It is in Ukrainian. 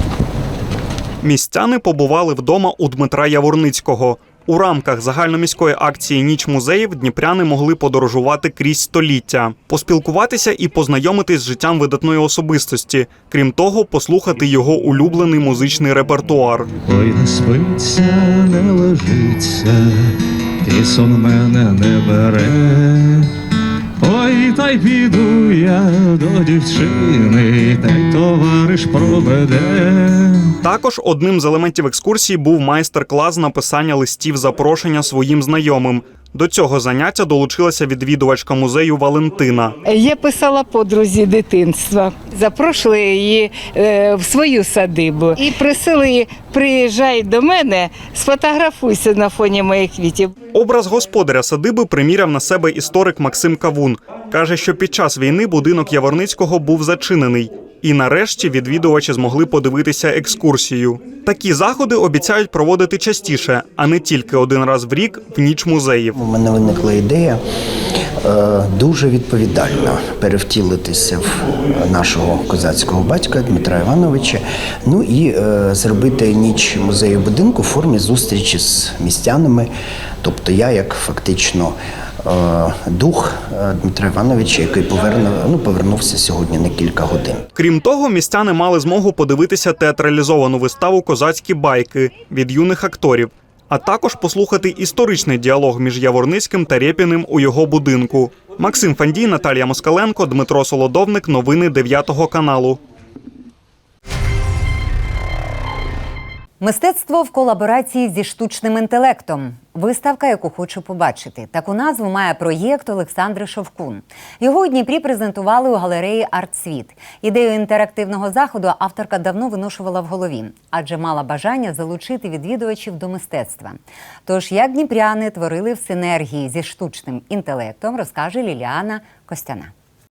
Містяни побували вдома у Дмитра Яворницького. У рамках загальноміської акції Ніч музеїв дніпряни могли подорожувати крізь століття, поспілкуватися і познайомитись з життям видатної особистості. Крім того, послухати його улюблений музичний репертуар. Ой, не спиться, не ложиться, і сон мене не бере. Ой, та й піду я до дівчини, та й товариш проведе. Також одним з елементів екскурсії був майстер-клас написання листів запрошення своїм знайомим. До цього заняття долучилася відвідувачка музею Валентина. Я писала подрузі дитинства. Запрошували її е, в свою садибу і просили її, приїжджай до мене, сфотографуйся на фоні моїх квітів. Образ господаря садиби приміряв на себе історик Максим Кавун. Каже, що під час війни будинок Яворницького був зачинений. І нарешті відвідувачі змогли подивитися екскурсію. Такі заходи обіцяють проводити частіше, а не тільки один раз в рік в ніч музеїв. У мене виникла ідея е, дуже відповідально перевтілитися в нашого козацького батька Дмитра Івановича. Ну і е, зробити ніч музею будинку в формі зустрічі з містянами. Тобто я як фактично. Е, Дух е, Дмитра Івановича, який повернув, ну, повернувся сьогодні на кілька годин. Крім того, містяни мали змогу подивитися театралізовану виставу Козацькі байки від юних акторів, а також послухати історичний діалог між Яворницьким та Рєпіним у його будинку. Максим Фандій, Наталія Москаленко, Дмитро Солодовник. Новини 9 каналу. Мистецтво в колаборації зі штучним інтелектом. Виставка, яку хочу побачити. Таку назву має проєкт Олександри Шовкун. Його у Дніпрі презентували у галереї «Артсвіт». Ідею інтерактивного заходу авторка давно виношувала в голові, адже мала бажання залучити відвідувачів до мистецтва. Тож, як дніпряни творили в синергії зі штучним інтелектом, розкаже Ліліана Костяна.